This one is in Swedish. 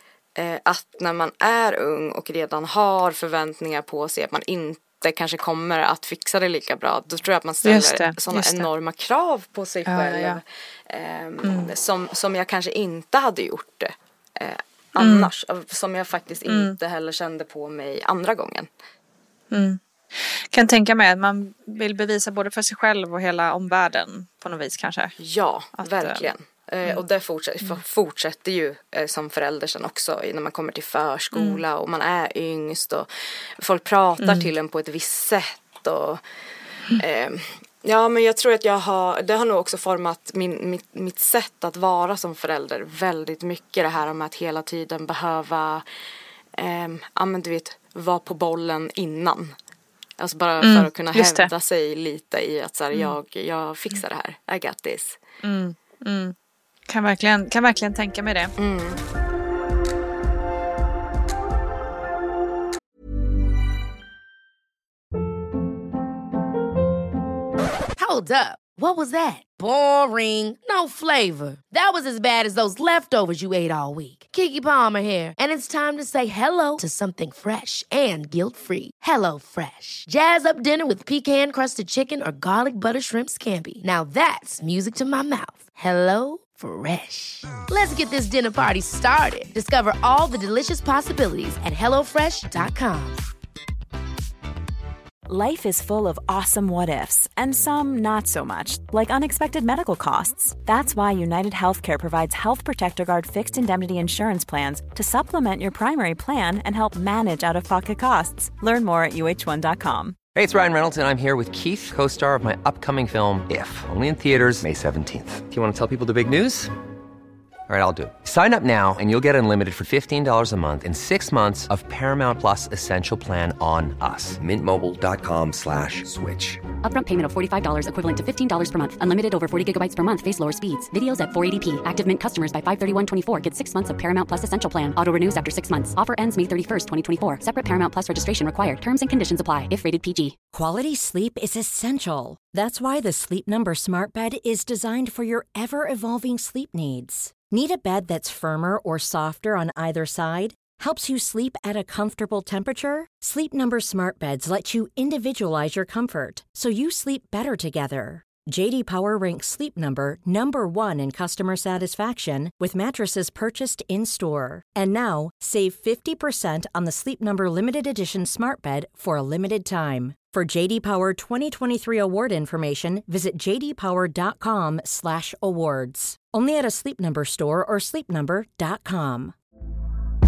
eh, att när man är ung och redan har förväntningar på sig att man inte inte kanske kommer att fixa det lika bra. Då tror jag att man ställer sådana enorma krav på sig själv. Ja, ja. Eh, mm. som, som jag kanske inte hade gjort det eh, annars. Mm. Som jag faktiskt mm. inte heller kände på mig andra gången. Mm. Kan tänka mig att man vill bevisa både för sig själv och hela omvärlden på något vis kanske. Ja, att, eh, verkligen. Mm. Och det fortsätter, mm. fortsätter ju eh, som förälder sen också när man kommer till förskola mm. och man är yngst och folk pratar mm. till en på ett visst sätt. Och, eh, ja men jag tror att jag har, det har nog också format min, mitt, mitt sätt att vara som förälder väldigt mycket det här med att hela tiden behöva, eh, ja men du vet, vara på bollen innan. Alltså bara för mm, att kunna hävda sig lite i att så här, mm. jag, jag fixar det här, I got this. Mm, mm. Kan verkligen, kan verkligen tänka mig det. Mm. Hold up. What was that? Boring. No flavor. That was as bad as those leftovers you ate all week. Kiki Palmer here, and it's time to say hello to something fresh and guilt-free. Hello Fresh. Jazz up dinner with pecan-crusted chicken or garlic butter shrimp scampi. Now that's music to my mouth. Hello Fresh. Let's get this dinner party started. Discover all the delicious possibilities at HelloFresh.com. Life is full of awesome what ifs, and some not so much, like unexpected medical costs. That's why United Healthcare provides Health Protector Guard fixed indemnity insurance plans to supplement your primary plan and help manage out of pocket costs. Learn more at uh1.com. Hey, it's Ryan Reynolds, and I'm here with Keith, co star of my upcoming film, If, only in theaters, May 17th. Do you want to tell people the big news? All right, I'll do it. Sign up now and you'll get unlimited for $15 a month in six months of Paramount Plus Essential Plan on us. Mintmobile.com slash switch. Upfront payment of $45 equivalent to $15 per month. Unlimited over 40 gigabytes per month. Face lower speeds. Videos at 480p. Active Mint customers by 531.24 get six months of Paramount Plus Essential Plan. Auto renews after six months. Offer ends May 31st, 2024. Separate Paramount Plus registration required. Terms and conditions apply if rated PG. Quality sleep is essential. That's why the Sleep Number Smart Bed is designed for your ever-evolving sleep needs. Need a bed that's firmer or softer on either side? Helps you sleep at a comfortable temperature? Sleep Number smart beds let you individualize your comfort so you sleep better together. JD Power ranks Sleep Number number 1 in customer satisfaction with mattresses purchased in-store. And now, save 50% on the Sleep Number limited edition smart bed for a limited time. For JD Power 2023 award information, visit jdpower.com/awards. Only at a Sleep Number store or sleepnumber.com.